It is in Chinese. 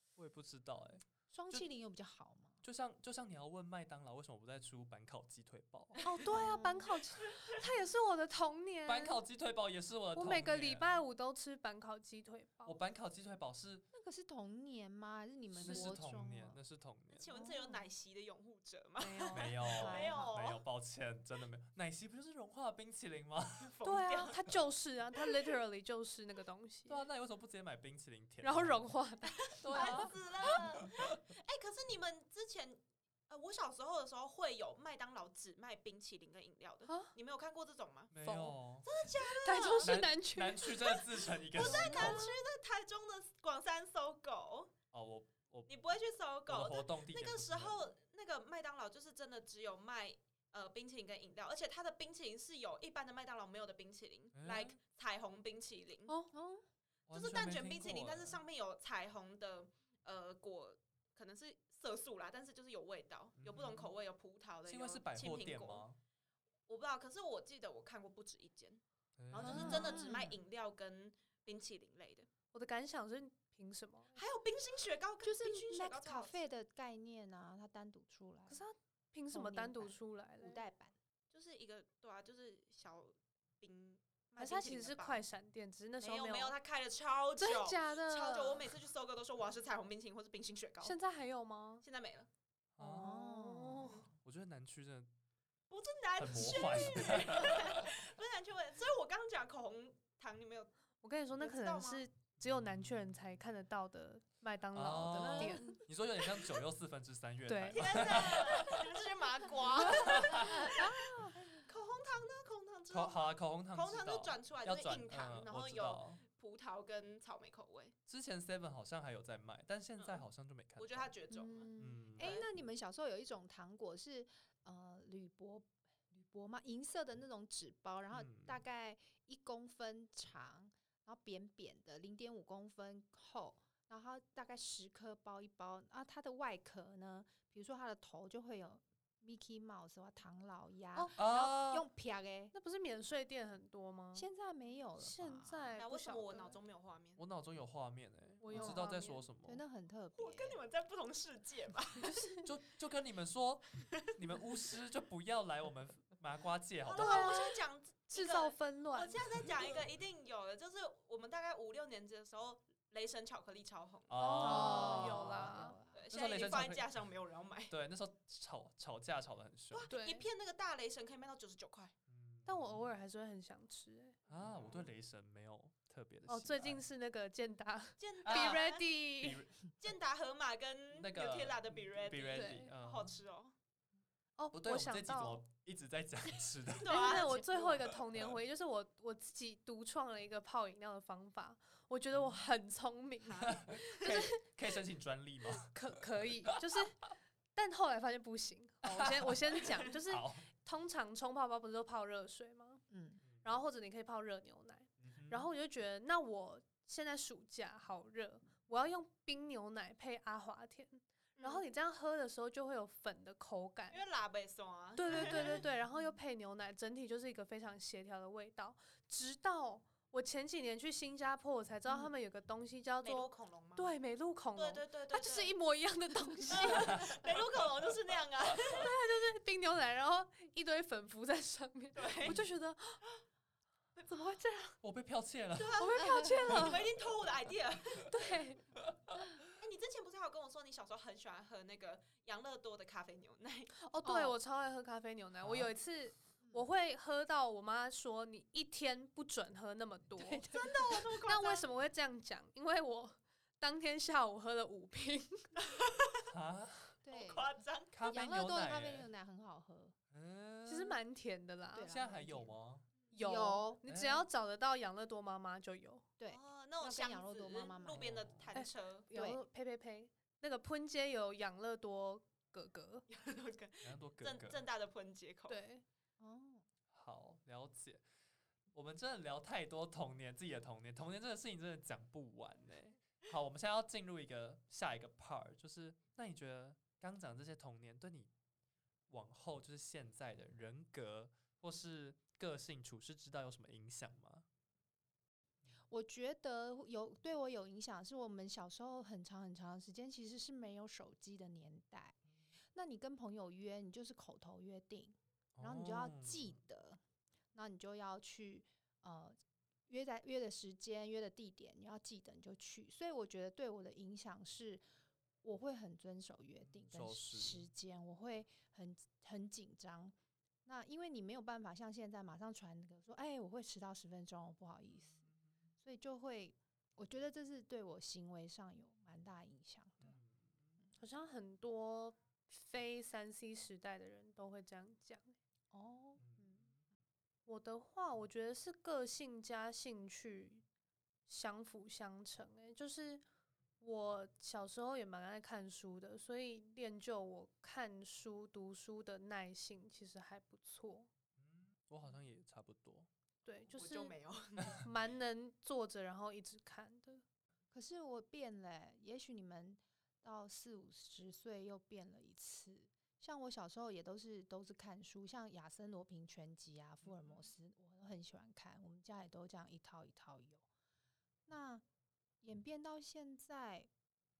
我也不知道哎。双就气灵有比较好吗？就像就像你要问麦当劳为什么不再出板烤鸡腿堡，哦，对啊，板嗯烤鸡，它也是我的童年。板烤鸡腿堡也是我的我童啊哦每个礼年拜五都吃板烤鸡腿我堡。板烤鸡腿堡是那个是童年吗？还是你们那是国童中年啊，那是童年。请问哦这有奶昔的拥护者吗？没有没有还没有好哦没有，抱歉，真的没有。奶昔不就是融化的冰淇淋 吗？对啊，它就是啊，它 literally 就是那个东西对，啊，那你为什么不直接买冰淇淋甜？然后融化的。 对烦啊，死了！哎、可是你们之前，呃，我小时候的时候会有麦当劳只卖冰淇淋跟饮 料的， 啊你们有看过这种吗？没 否有。台中市南南区，南区真的自成一个 我在时空南区，在台中的广山搜狗，哦，我我你不会去搜我的狗。活动地那点个不是时候，那个麦当劳就是真的只有卖呃冰淇淋跟饮料，而且它的冰淇淋是有一般的麦当劳没有的冰淇淋、嗯 l i k e 彩虹冰淇淋，哦哦，完就是全蛋没卷听冰淇淋，过但是欸上面有彩虹的呃果，可能是色素啦，但是就是有味道，有不同口味，有葡萄的，是因为有是百青货苹店果？吗？我不知道，可是我记得我看过不止一间，然然后就是真的只啊卖饮料跟冰淇淋类的，我的感想是凭什么？还有冰心雪糕跟，就是冰心雪 Mac 糕 Cafe 的概念啊，它单独出来，可是它凭什么童年单独版出来五了？代版，就是一个对啊，就是小冰，卖还是它冰淇其淋实的是吧快闪店，只是那时没候有没有有，。 它开了超久真的假的？超久，我每次去搜狗都说我要吃彩虹冰淇淋或是冰心雪糕，现在还有吗？现在没了，啊，哦，我觉得南区真的不是南很魔区。幻。不是南区味，所以我刚刚讲口红糖，你没有我跟你说，那你可知道能吗是只有南区人才看得到的麦当劳哦的店。 你说有点像九又四分之三月台对天吧，哪， 你们这些麻瓜！口红糖呢？口红糖知口道，好啊，口红糖口红知糖道就转出来要就是转硬糖，嗯然我后知有道葡萄跟草莓口味。之前 Seven 好像还有在卖，但现在嗯好像就没看到。我觉得它绝种了。啊嗯，嗯，哎对，那你们小时候有一种糖果是呃铝箔铝箔嘛，银色的那种纸包，然后嗯大概一公分长，然后扁扁的，零点五公分厚，然后大概十颗包一包。啊，它的外壳呢，比如说它的头就会有 Mickey Mouse 啊、唐老鸭，哦然后哦，用撇的。嗯那不是免税店很多吗？哎现在没有了吧，现在那不为什晓么我得脑中没有画面？我脑中有画面哎、我我有知道画在面说什么对，，那很特别。我跟你们在不同世界吧。就就跟你们说， 你们巫师就不要来我们麻瓜界好好不了， 哦好？我想 讲制一个造纷我乱现，在在讲一个一定有的，就是我们大概五六年级的时候，雷神巧克力超红，哦，有啦对，时现候在雷已神巧经放克在力架上，没有人要买。对，那时候吵吵架吵得很凶。一对。片那个大雷神可以卖到九十九块，嗯但我偶尔还是会很想吃、欸。啊，我对雷神没有特别的哦，喜最近爱是那个健达健啊，Be 达、 比 ready。健达河马跟那个 Nutella 的 Be 比 Ready， ready，对嗯，好。吃哦。哦，不对，我们想这集怎到么，一直在讲吃的？对但啊，是我最后一个童年回忆就是我我自己独创了一个泡饮料的方法，我觉得嗯我很聪明， 可以可以申请专利吗？可可以，就是，但后来发现不行。好，我先我先 讲， 就是好，通常冲泡包不是都泡热水吗？嗯，然后或者你可以泡热牛奶，嗯哼然后我就觉得，那我现在暑假好热，我要用冰牛奶配阿华田，然后嗯你这样喝的时候就会有粉的口感因。为嗯喇叭送啊，对对对对对，然后又配牛奶，整体就是一个非常协调的味道。直到我前几年去新加坡，我才知道他们有个东西叫嗯美露做恐龙吗？对美露恐龙对，对对对，它就是对一模一样的东西， 美露恐龙就是那样 啊。冰牛奶，然后一堆粉浮在上面，对 我，就觉得怎么会这样？我被剽窃了，我被剽 窃你了。们一定偷我的 idea。哎，对，你之前不是还有跟我说，你小时候很喜欢喝那个养乐多的咖啡牛奶？哦，对，哦我超爱喝咖啡牛奶。我好有一次我会喝到我妈说你一天不准喝 那么多。真的哦，这么夸 那张？为什么会这样讲？因为我当天下午喝了五瓶，哦啊，对好，夸张？咖啡养乐牛多的奶咖啡欸牛，奶很好喝，嗯，其实蛮啊甜的啦对。啦现在还有吗？有，有你只要找得到养乐多妈妈就有。对哦，那种要跟箱养乐子多妈妈买路边的哦摊车， 有对呸呸呸，那个喷街有养乐多哥哥。那个很多哥正哥。正大的喷街口。，对，哦，好，了解。我们真的聊太多童年，自己的童年，童年这个事情真的讲不完呢、好，我们现在要进入一个下一个 part，就是那你觉得刚讲这些童年对你往后就是现在的人格或是个性处事之道有什么影响吗？我觉得有对我有影响，是我们小时候很长很长的时间其实是没有手机的年代。那你跟朋友约，你就是口头约定，然后你就要哦记得，然后你就要去呃约在约的时间、约的地点，你要记得你就去。所以我觉得对我的影响是，我会很遵守约定守跟时时间，我会很很紧张。那因为你没有办法像现在马上传个说，哎，我会迟到十分钟，不好意思，所以就会，我觉得这是对我行为上有蛮大影响的。哦好像很多非三 C 时代的人都会这样讲。哦，我的话，我觉得是个性加兴趣相辅相成、欸。就是我小时候也蛮爱看书的，所以练就我看书、读书的耐性其实还不错。嗯我好像也差不多。对，就我是就没有。蛮能坐着然后一直看的。可是我变了欸、也许你们到四五十岁又变了一次。像我小时候也都是都是看书，像亚森罗平全集啊、福尔摩斯，我都很喜欢看。我们家也都这样一套一套有。那演变到现在，